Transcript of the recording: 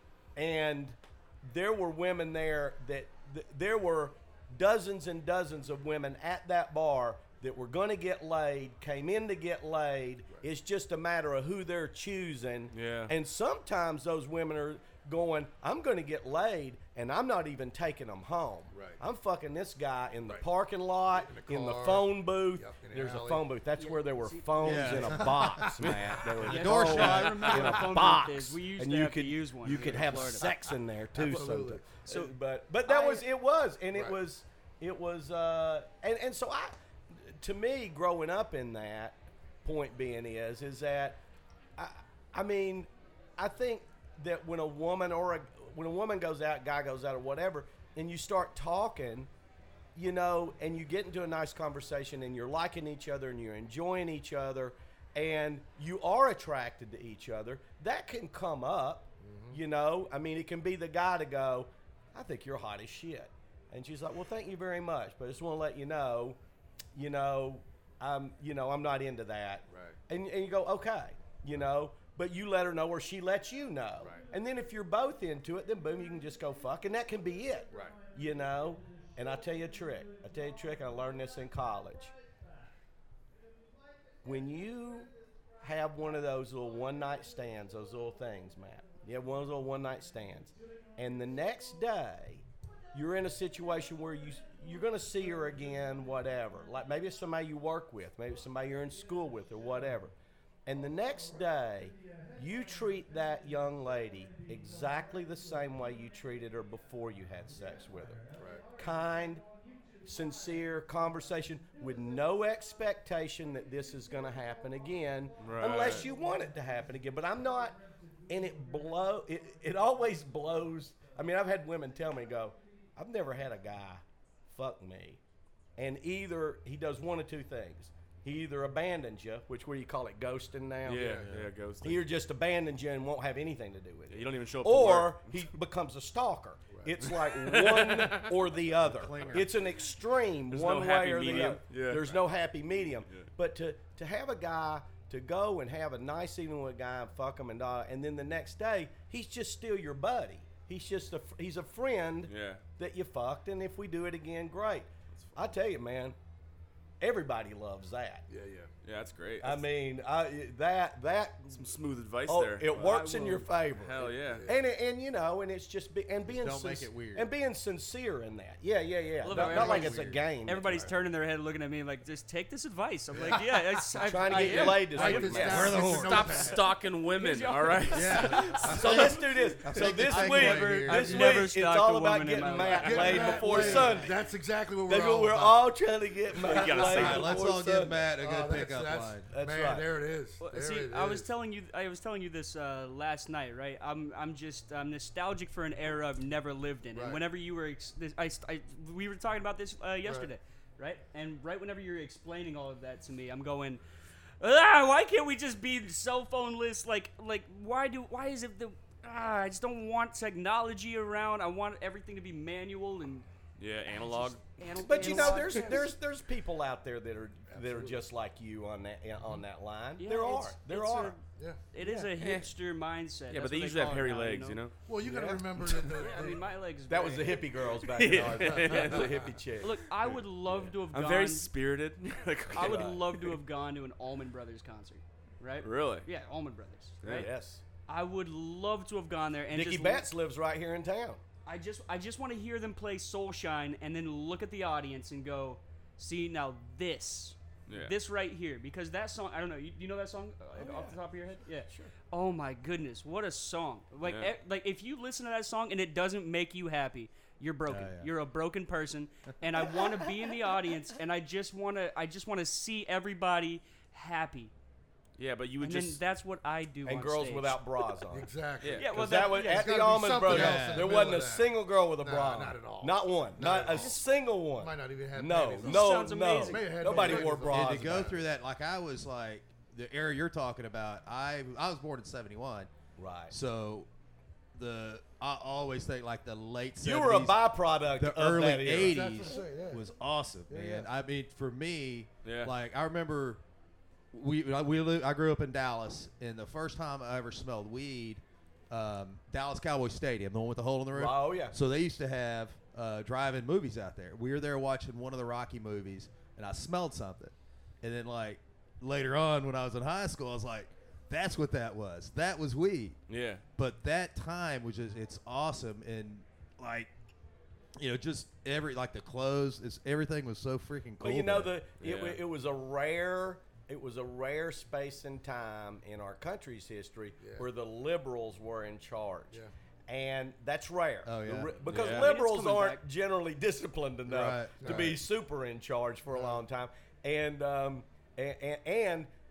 and there were women there that th- there were dozens and dozens of women at that bar that were going to get laid, came in to get laid. It's just a matter of who they're choosing. Yeah. And sometimes those women are going, I'm going to get laid and I'm not even taking them home. Right. I'm fucking this guy in the Right. parking lot, the in the car. phone booth. Yep, in the There's a alley. phone booth. That's where there were phones Yeah. in a box, man. There were Yes, door oh, phones shot. I remember in what a phone box, booth is. We used and to you have could to use one. you here could in have Florida. sex in there too. Absolutely. Sometimes. So, but but that was it was, and it Right. was it was, uh, and and so I, to me, growing up in that point being is is that I I mean I think that when a woman or a when a woman goes out, guy goes out, or whatever, and you start talking you know, and you get into a nice conversation and you're liking each other and you're enjoying each other and you are attracted to each other, that can come up, Mm-hmm. you know. I mean, it can be the guy to go, I think you're hot as shit. And she's like, Well, thank you very much, but I just want to let you know, you know, I'm, you know, I'm not into that. Right. And, and you go, okay, you know, but you let her know or she lets you know. Right. And then if you're both into it, then boom, you can just go fuck, and that can be it. Right. You know, and I tell you a trick. I tell you a trick. I learned this in college. When you have one of those little one night stands, those little things, Matt. You have one of those little one night stands, and the next day, you're in a situation where you you're gonna see her again, whatever. Like maybe it's somebody you work with, maybe it's somebody you're in school with, or whatever. And the next day, you treat that young lady exactly the same way you treated her before you had sex with her. Kind, sincere conversation with no expectation that this is going to happen again unless Right. you want it to happen again. But I'm not, and it blow. It, it always blows. I mean, I've had women tell me, "Go, I've never had a guy fuck me," and either he does one of two things. He either abandons you, which we call it ghosting now. Yeah, yeah, goes. He just abandons you and won't have anything to do with it. You don't even show up. to Or work. he becomes a stalker. It's like one or the other. It's an extreme, There's one no happy way or the medium. other. Yeah. There's no happy medium. But to, to have a guy to go and have a nice evening with a guy and fuck him and all, and then the next day he's just still your buddy. He's just a fr- he's a friend Yeah. that you fucked, and if we do it again, great. I tell you, man, everybody loves that. Yeah, yeah. yeah, that's great. I mean, I, that that some smooth advice Oh, there. it Wow. works in your favor. Hell yeah. And it- and you know, and it's just be, and being don't make sinc- it weird. and being sincere in that. Yeah, yeah, yeah. Well, Not, not like it's everybody's a game. Everybody's turning their head, looking at me like, "Just take this advice." I'm like, "Yeah, it's, I, trying I to get am. you laid this Write week. this Yeah. down. We're the It's a whore. Stop notepad. stalking women, all right? Yeah. So let's do this. So taking this the week, time out of here. this I've never week, it's stalked a all about woman in getting my life. Matt Get laid Matt before laid. Sunday. That's exactly what we're That's all what we're about. all trying to get Matt laid All right, let's before all Sunday. give Matt a good Oh, that's pickup pickup that's, line. That's man, right. there it is. Well, there see, it I was is. telling you, I was telling you this uh, last night, right? I'm, I'm just, I'm nostalgic for an era I've never lived in. Right. And whenever you were, ex- this, I, st- I, we were talking about this uh, yesterday, right. And right whenever you're explaining all of that to me, I'm going, ah, why can't we just be cell phone-less? Like, like, why do, why is it the, ah, I just don't want technology around. I want everything to be manual and. Yeah, analog. anal- But you know, analog. there's there's there's people out there that are that are just like you on that on that line. Yeah, there are, it's- there it's a- are. yeah. It is a hipster mindset. Yeah, That's but they what usually have call it hairy now, legs, you know. Well, you got to Yeah. remember that the, Yeah, I mean, my legs. that was the bang. hippie girls back in our time. That was the hippie chicks. Look, I would love to have I'm gone. very spirited. like, I would okay. love to have gone to an Allman Brothers concert, right? Really? Yeah, Allman Brothers. Yeah. Right? yes, I would love to have gone there and Nikki just. Betts lives right here in town. I just, I just want to hear them play Soul Shine and then look at the audience and go, see now this, Yeah. this right here, because that song. I don't know. You, you know that song uh, off the top of your head? Yeah. Sure. Oh my goodness, what a song! Like, Yeah. e- like if you listen to that song and it doesn't make you happy. You're broken. yeah. You're a broken person, and I want to be in the audience, and I just want to. I just want to see everybody happy. Yeah, but you would And just. then that's what I do. And on girls stage. without bras on. exactly. Yeah. Yeah, well, 'Cause that, was yeah, at it's the gotta be Almond something Brothers. else in the there middle wasn't of a that. single girl with a Nah, bra. on. not at all. Not one. Not Not, at a all. single one. Might not even have No, panties on. no, Sounds no. amazing. May have had Nobody no wore panties on. bras. Yeah, and to go back through that, like I was like the era you're talking about. I I was born in '71, then. right. so the I always think like the late 70s, you were a byproduct the of early that era. '80s That's what I'm saying, yeah. was awesome, Yeah, man. yeah. I mean, for me, Yeah. like I remember we uh, we li- I grew up in Dallas, and the first time I ever smelled weed, um, Dallas Cowboy Stadium, the one with the hole in the roof. Oh, yeah. So they used to have uh, drive-in movies out there. We were there watching one of the Rocky movies, and I smelled something, and then like later on when I was in high school, I was like, "That's what that was. That was weed." yeah. Uh, but that time was just it's awesome and like you know just every like the clothes it's, everything was so freaking cool Well, you know, the then. it, wa- Yeah. it was a rare it was a rare space and time in our country's history Yeah. where the liberals were in charge. Yeah. And that's rare. Oh, The yeah. because Yeah. I mean, it's liberals coming aren't back. generally disciplined enough Right, to be super in charge for a long time. And um, and, and, and